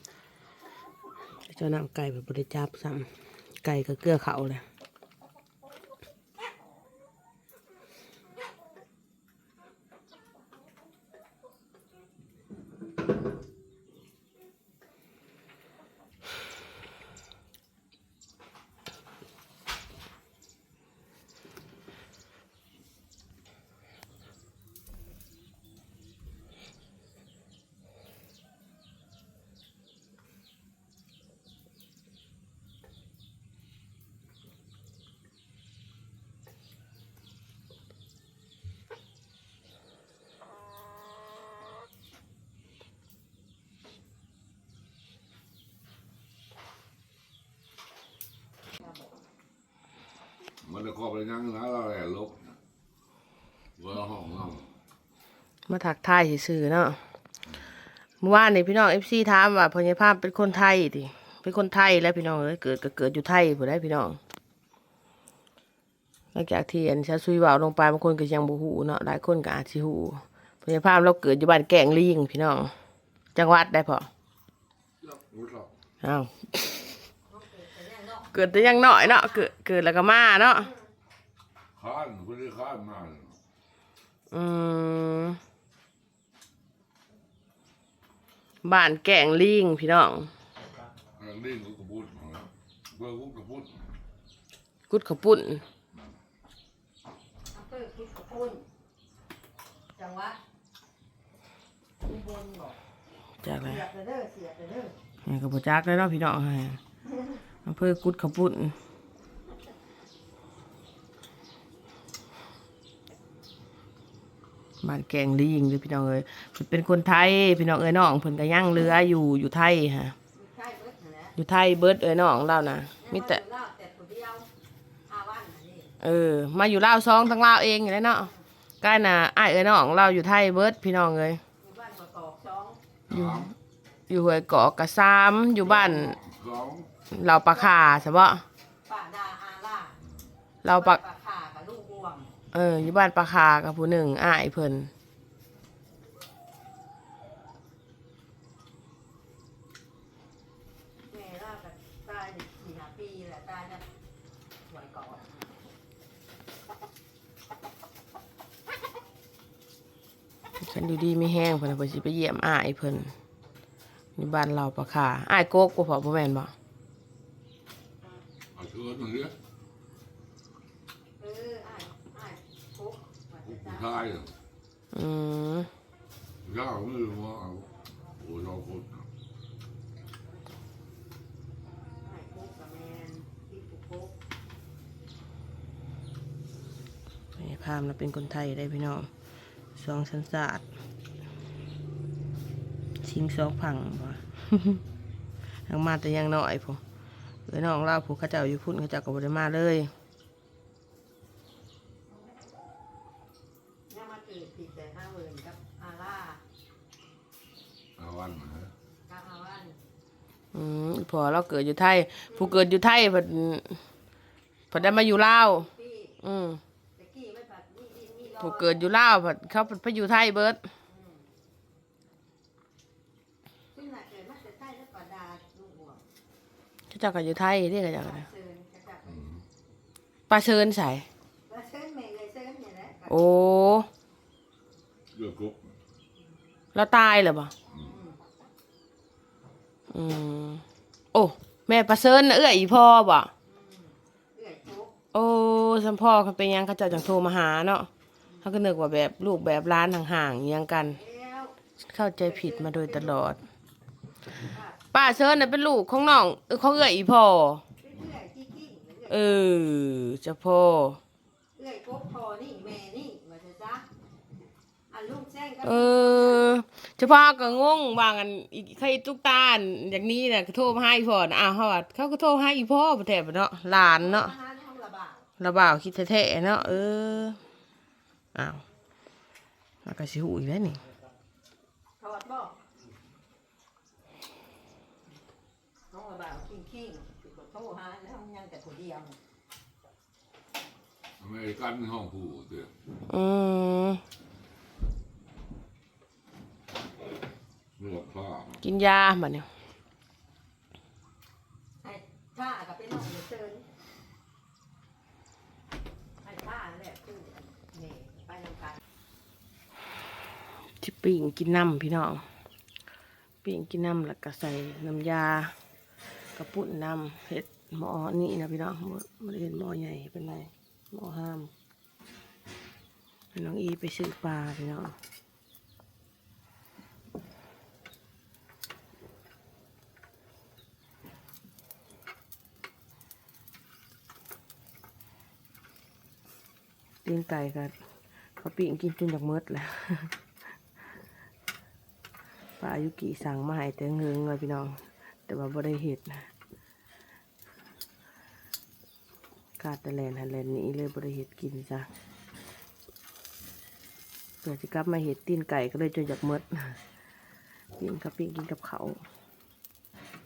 เจ้าน้ำไก่แบบบริจับซ้ำไก่ก็เกลือเขาเลย มัน จะขอบไปยังนะเราแหละลบเวลาห้องเรามาถักทายซื่อๆเนาะเมื่อวานนี่พี่น้องเอฟซีถามว่าพญาภาพเป็นคนไทยดิเป็นคนไทยแล้วพี่น้องเอ้ยเกิดก็เกิดอยู่ไทยผู้ได้พี่น้องหลังจากที่อันชาซุยเว่าลงไปบางคนก็ยังบ่ฮู้เนาะหลายคนก็อาจสิฮู้พญาภาพเราเกิดอยู่บ้านแก่งลิงพี่น้อง จังหวัดได้พอรู้หรอกอ้าวเกิดแต่ยังน้อยเนาะเกิดเกิดแล้วก็มาเนาะ ข้านคุณได้ข้านมาอืมบ้านแก่งลิงพี่น้องลิงกูกระพุ้นเบอร์กูกระพุ้นกุดขาวปุ่นอำเภอพุทธคุณ จังหวัดอุบลบอกจากไหนเสียบไปเด้อเสียบไปเด้อ นี่ก็บ่จักเลยเนาะพี่น้องให้อำเภอกุดขาวปุ่น บ้านแกงลิงเด้อพี่น้องเอ้ยเพิ่นเป็นคนไทยพี่น้องเอ้ยน้องเพิ่นก็ยังเรืออยู่อยู่ไทยฮะใช่เบิดนั่นแหละอยู่ไทยเบิดเอ้ยน้องเรานะมีแต่เล่าแต่ผู้เดียวอาวันอันนี้เออ มาอยู่ลาวซองทั้งลาวเองอยู่แล้วเนาะใกล้น่ะอ้ายเอ้ยน้องเราอยู่ไทยเบิดพี่น้องเอ้ยอยู่บ้านหัวกอกสองอยู่อยู่ห้วยเกาะกะซามอยู่บ้านสองเหล่าปลาคาใช่ปะป่าดาอาล่าเราปักปลาขากับลูกห่วง เอออยู่บ้านปลาคากับผู้หนึ่งอ้ายเพิ่นแม่ล่ากับตายอยู่สี่ห้าปีแหละตายนะหวยก่อนฉันอยู่ดีไม่แห้งเพิ่นนะเพิ่นสิไปเยี่ยมอ้ายเพิ่นอยู่บ้านเราปลาคาอ้ายโกกบ่พอบ่แม่นบ่ เอาเชิญมาเรียก เอออ้ายอ้ายคุกว่า ผู้ จะจ้า ชายเนี่ยอืมยากไม่รู้ว่าเอาโอ้เราคนอ้ายคุกกับแมนที่คุกคุกนี่พามเราเป็นคนไทยได้พี่น้องสองสัญชาติชิงสองผังบ่ทางมาแต่ยังน้อยพุ่นเอ้ยน้องเล่าผู้เขาเจ้าอยู่พุ่นเขาเจ้าก็บ่ได้มาเลยเนี่ยมาเกิดผิดแต่ห้าเวิร์นกับอาล่า อาวันนะ กับอาวัน อืมพอเราเกิดอยู่ไทย ผู้เกิดอยู่ไทยเพิ่นเพิ่นได้มาอยู่ลาวพี่อืมตะกี้ไม่ผัดนี่นี่นี่รอผู้เกิดอยู่ลาวเพิ่นเขาเพิ่นไปอยู่ไทยเบิดซึ่งน่ะเกิดมาแต่ใต้แล้วก็ดาลูกห่วงเขาเจ้าก็อยู่ไทยเด้เขาเจ้าก็ปลาได้เซินกระจับอืมปลาเชิญใส่ปลาเซินแม่เลยเซินเนี่ยแหละโอ้เลือกกรุ๊ปแล้วตายเหรอบ่ อืมอืมโอ้แม่ปลาเชิญน่ะเอื้อยอีพ่อบ่อืมเอื้อยคุกโอ้สัมพ่อเขาเป็นหยังเขาเจ้าจังโทรมาหาเนาะเขาก็นึกว่าแบบลูกแบบร้านห่างๆอิหยังกัน แล้วเข้าใจผิดมาโดยตลอด ป้าเชิญน่ะเป็นลูกของน้องเออของเอื้อยอีพ่อเป็นเอื้อยที่กิ้งเอื้อยเออเจ้าพ่อเอื้อยคุกพอนี่แม่นี่ เออเฉพาะก็งงว่างันอีกใครตุ๊กตาลอย่างนี้น่ะก็โทรมาให้พ่อนะอ้าวเขาว่าเขาก็โทรให้อีพ่อประแทบเนาะหลานเนาะอาหารห้องระบาดระบ่าวคิดแท้ๆเนาะเอออ้าวแล้วก็สิหูอีกแล้วนี่ถอดบ่ห้องระบาดกิ้งกิ้งๆสิกดโทรหาแล้วยังแต่ผู้เดียวอเมริกันห้องผู้เดียวอื เลือกผ้ากินยาบัดเนี่ยไอ้ท่ากับเป็นน้องเดือเซินไอ้ท่านั่นแหละคือนี่ไปนำกันที่ปิ่งกินน้ำพี่น้องปิ่งกินน้ำแล้วก็ใส่น้ำยากระปุ้นน้ำเห็ดหม้อนี่นะพี่น้องบ่มันเห็นหม้อใหญ่เป็นไรหม้อห้ามให้น้องอีไปซื้อปลาพี่น้อง ตีนไก่กันเขาปิ่งกินจนจากเมดแล้วปลาอายุกิสั่งมาให้แต่เงืองเลยพี่น้อง แต่ว่าบ่ได้เห็ดนะกาต่แลนหันแลนนี้เลยบ่ได้เห็ดกินจ้ะเพื่อจะกลับมาเห็ดตีนไก่ก็เลยจนจากเมดปิ้งกับปิ้งกินกับเขา